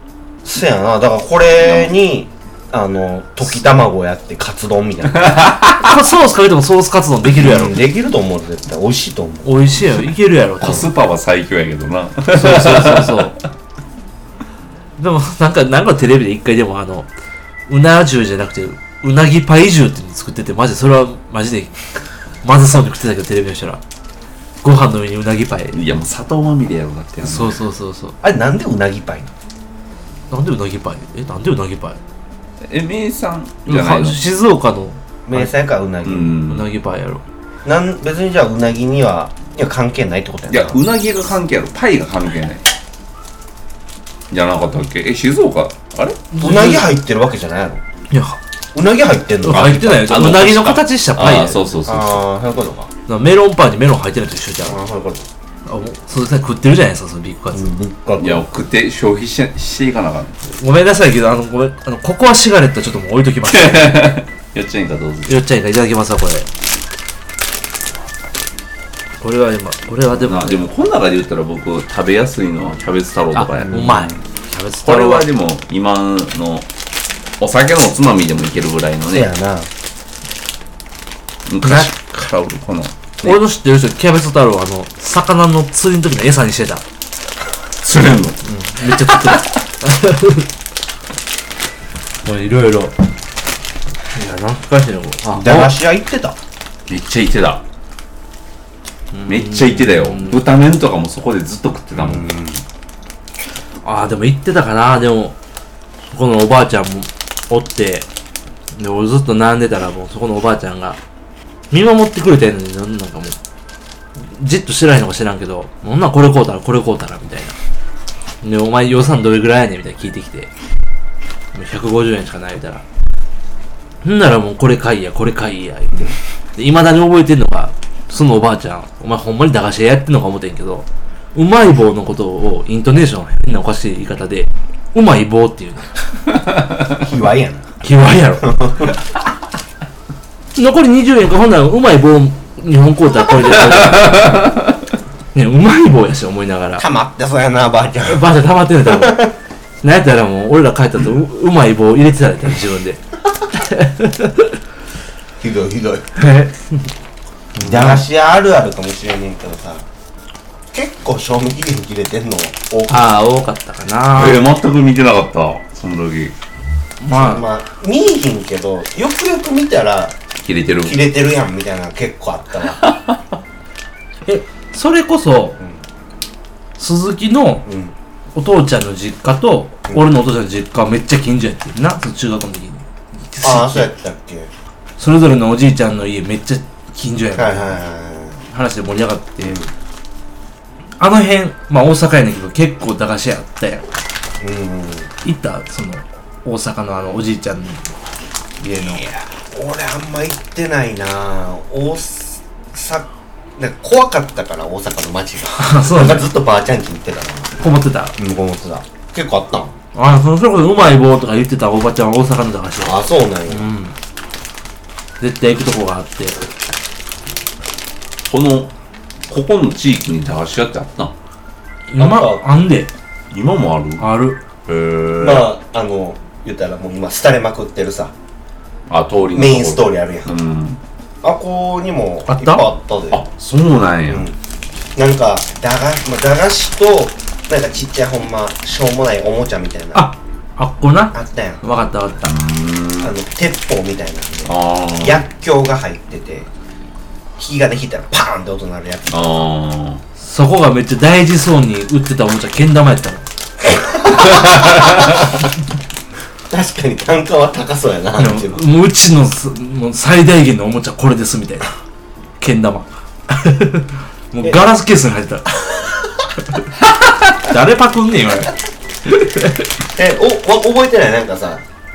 そやな、だからこれに、あの、溶き卵やってカツ丼みたいな。これソースかけてもソースカツ丼できるやろうん。できると思う、絶対。美味しいと思う。美味しいやろ。いけるやろ。 多コ分スパは最強やけどなそうそうそうそう。でも、なんか、なんかテレビで一回でもあの、うな重じゃなくて、うなぎパイ重っていうの作ってて、マジ、それはマジで、まずそうに食ってたけどテレビの人らご飯の上にうなぎパイいやもう砂糖まみれやろだってそううそうそうそうあれなんでうなぎパイなのなんでうなぎパイえなんでうなぎパイえ名産じゃないの静岡の名産やからうなぎ、うんうなぎパイやろ、なん別にじゃあうなぎにはいや関係ないってこといややなうなぎが関係あるパイが関係ないじゃなかったっけえ静岡あれうなぎ入ってるわけじゃないやろいやうなぎ入ってんのあ入ってないよあうなぎの形したパイやあーそうそうそうああそういうことかなメロンパンにメロン入ってないと一緒じゃんああそういうことあもうそれさ食ってるじゃないですかそのビッグカツ、ぶっかいや送って消費ししていかなあかんごめんなさいけどあのごめんあのここはシガレットちょっともう置いときます やっちゃいんかどう ぞよっちゃんがいただきますわこれこれは今これはでも、なね、でもこの中で言ったら僕食べやすいのはキャベツ太郎とあかやうまいキャベツこ太れ郎はでも今のお酒のおつまみでもいけるぐらいのせやねな昔から俺この俺の知ってる人キャベツ太郎はあの魚の釣りの時の餌にしてた釣れんのめっちゃ食ってるもういろいろいや懐かしいなこれあ駄菓子屋行ってためっちゃいてためっちゃいてたよ豚麺とかもそこでずっと食ってたもんああでも行ってたかなでもそこのおばあちゃんもおってで俺ずっと並んでたらもうそこのおばあちゃんが見守ってくれてんのになんかもうじっとしてないのか知らんけど「女これこうたらこれこうたら」みたいな「でお前予算どれぐらいやねん」みたいな聞いてきて「もう150円しかない」みたいな「ほんならもうこれ買いやこれ買いや」言ってで未だに覚えてんのがそのおばあちゃんお前ほんまに駄菓子屋やってんのか思ってんけどうまい棒のことをイントネーション変なおかしい言い方でうまい棒っていうの卑猥やな決まりやろ 残り20円かほんならうまい棒日本コーターこれでねうまい棒やし思いながらたまってそうやなばあちゃんバージョン溜まってんねん多分なんやったらもう俺ら帰ったとううまい棒入れてたらやった自分でひどいひどい駄菓子屋あるあるかもしれねえけどさ結構賞味期限切れてんの多くああ多かったかなえー全く見てなかったその時まあまあ見えひんけどよくよく見たら切れてる切れてるやんみたいなの結構あったわえそれこそ、鈴木のうんお父ちゃんの実家と、うん俺のお父ちゃんの実家はめっちゃ近所やってんなその中学校の時にああそうやったっけそれぞれのおじいちゃんの家めっちゃ近所やかはいら、はいは話で盛り上がって、うんあの辺まあ大阪やねんけど結構駄菓子屋あったやんいうん行ったその大阪のあのおじいちゃんの家のいや俺あんま行ってないな大阪なんか怖かったから大阪の街 があそうなんなだんかずっとばあちゃんちに行ってたかこもってたら向こうもつだ結構あったんあそのそれこそうまい棒とか言ってたおばちゃんは大阪の駄菓子屋あそうなんや、うん絶対行くとこがあってこのここの地域に駄菓子屋ってあったんなん今かあんで今もあるあるへーまああの言ったらもう今廃れまくってるさあ通りのメインストーリリーあるやんーうんあこうにもいっあぱっいたあったであそうなんや、うんなんか駄菓,、まあ、駄菓子となんかちっちゃいほんましょうもないおもちゃみたいなああっこなあったやんあわかったわかったの鉄砲みたいなんであー薬莢が入ってて引き金引いたらパーンって音鳴るやつあそこがめっちゃ大事そうに売ってたおもちゃけん玉やったの確かに単価は高そうやなあでものもううちのすもう最大限のおもちゃこれですみたいなけん玉 もうガラスケースに入ってた 誰パクんねん今えおわ覚えてないなんかさ